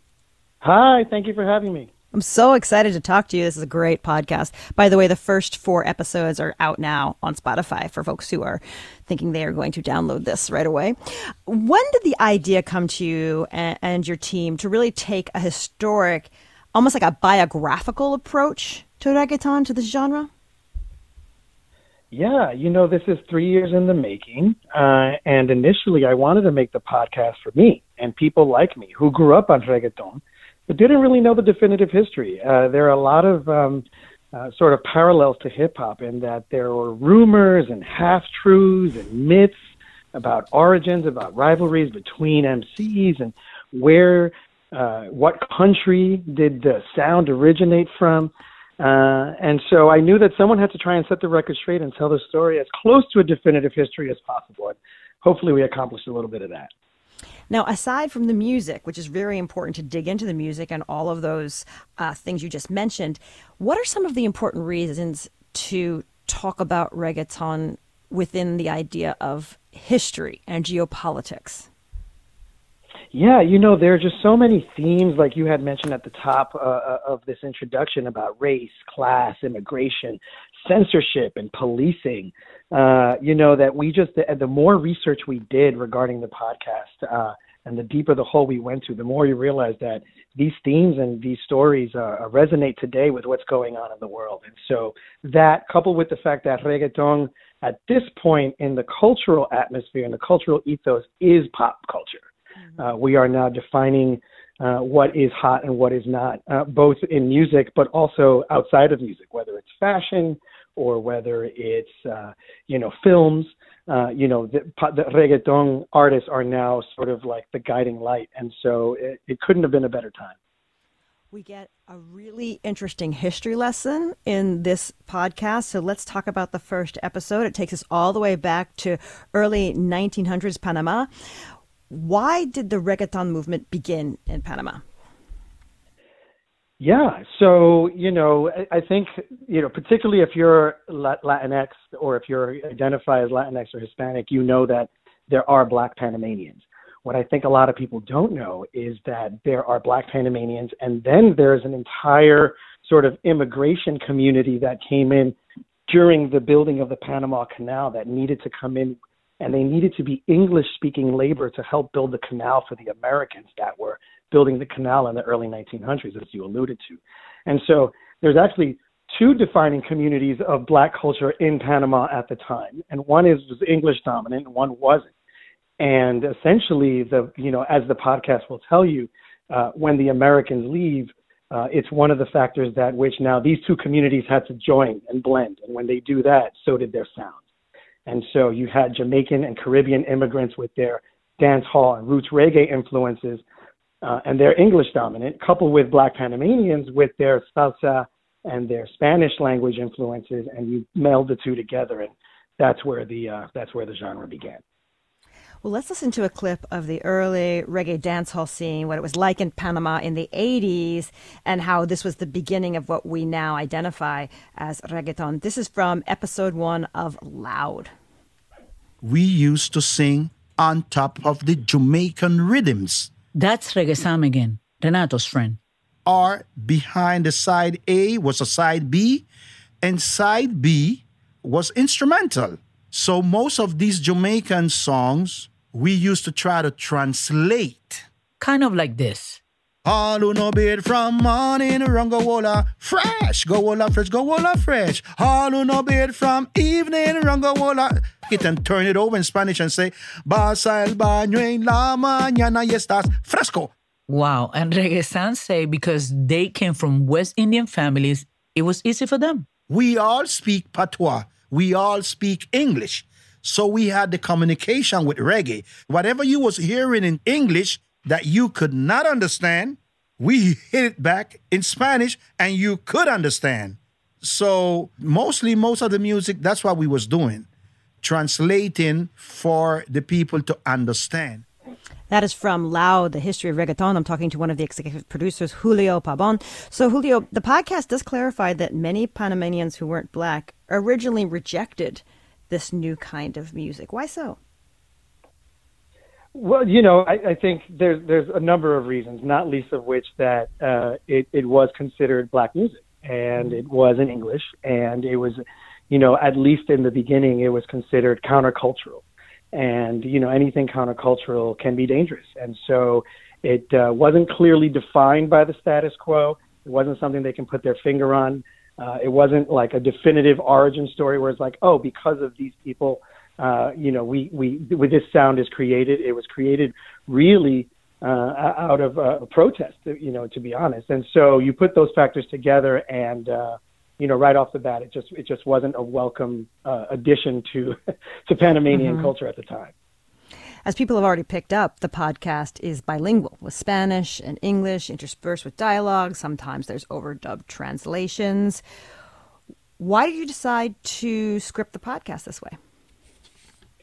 Hi, thank you for having me. I'm so excited to talk to you. This is a great podcast. By the way, the first four episodes are out now on Spotify for folks who are thinking they are going to download this right away. When did the idea come to you and, your team to really take a historic, almost like a biographical approach to reggaeton, to this genre? Yeah, you know, this is three years in the making. Uh, and initially, I wanted to make the podcast for me and people like me who grew up on reggaeton, but didn't really know the definitive history. Uh, there are a lot of um, uh, sort of parallels to hip hop in that there were rumors and half truths and myths about origins, about rivalries between MCs and where, uh, what country did the sound originate from. Uh, and so I knew that someone had to try and set the record straight and tell the story as close to a definitive history as possible. And hopefully, we accomplished a little bit of that. Now, aside from the music, which is very important to dig into the music and all of those uh, things you just mentioned, what are some of the important reasons to talk about reggaeton within the idea of history and geopolitics? Yeah, you know, there are just so many themes, like you had mentioned at the top uh, uh, of this introduction about race, class, immigration, censorship, and policing. Uh, you know, that we just, the, the more research we did regarding the podcast uh, and the deeper the hole we went to, the more you realize that these themes and these stories uh, resonate today with what's going on in the world. And so that, coupled with the fact that reggaeton, at this point in the cultural atmosphere and the cultural ethos, is pop culture uh, we are now defining uh, what is hot and what is not, uh, both in music but also outside of music, whether it's fashion or whether it's uh, you know films. Uh, you know the, the reggaeton artists are now sort of like the guiding light, and so it, it couldn't have been a better time. We get a really interesting history lesson in this podcast. So let's talk about the first episode. It takes us all the way back to early 1900s Panama. Why did the reggaeton movement begin in Panama? Yeah, so you know, I think you know, particularly if you're Latinx or if you're identify as Latinx or Hispanic, you know that there are Black Panamanians. What I think a lot of people don't know is that there are Black Panamanians, and then there's an entire sort of immigration community that came in during the building of the Panama Canal that needed to come in and they needed to be English speaking labor to help build the canal for the Americans that were building the canal in the early 1900s, as you alluded to. And so there's actually two defining communities of black culture in Panama at the time, and one is was English dominant, and one wasn't. And essentially, the you know, as the podcast will tell you, uh, when the Americans leave, uh, it's one of the factors that which now these two communities had to join and blend, and when they do that, so did their sound. And so you had Jamaican and Caribbean immigrants with their dance hall and roots reggae influences, uh, and their English dominant, coupled with Black Panamanians with their salsa and their Spanish language influences, and you meld the two together, and that's where the uh, that's where the genre began. Well, let's listen to a clip of the early reggae dancehall scene, what it was like in Panama in the 80s, and how this was the beginning of what we now identify as reggaeton. This is from episode one of Loud. We used to sing on top of the Jamaican rhythms. That's Reggae Sam again, Renato's friend. Or behind the side A was a side B, and side B was instrumental. So most of these Jamaican songs we used to try to translate. Kind of like this. All who no beard from morning run go wola fresh, go wola fresh, go wola fresh. All who no beard from evening run go wola. It and turn it over in Spanish and say, Basa el baño en la mañana y estás fresco. Wow, and reggae say because they came from West Indian families, it was easy for them. We all speak patois we all speak English. So we had the communication with reggae. Whatever you was hearing in English that you could not understand, we hit it back in Spanish and you could understand. So mostly most of the music, that's what we was doing. Translating for the people to understand. That is from Loud, the history of reggaeton. I'm talking to one of the executive producers, Julio Pabon. So, Julio, the podcast does clarify that many Panamanians who weren't black originally rejected this new kind of music. Why so? Well, you know, I, I think there's there's a number of reasons, not least of which that uh, it, it was considered black music, and it was in English, and it was, you know, at least in the beginning, it was considered countercultural. And you know anything countercultural can be dangerous. And so it uh, wasn't clearly defined by the status quo. It wasn't something they can put their finger on. Uh, it wasn't like a definitive origin story where it's like oh because of these people uh, you know we we with this sound is created it was created really uh, out of uh, protest you know to be honest and so you put those factors together and uh, you know, right off the bat, it just it just wasn't a welcome uh, addition to to Panamanian mm-hmm. culture at the time. As people have already picked up, the podcast is bilingual with Spanish and English interspersed with dialogue. Sometimes there's overdubbed translations. Why did you decide to script the podcast this way?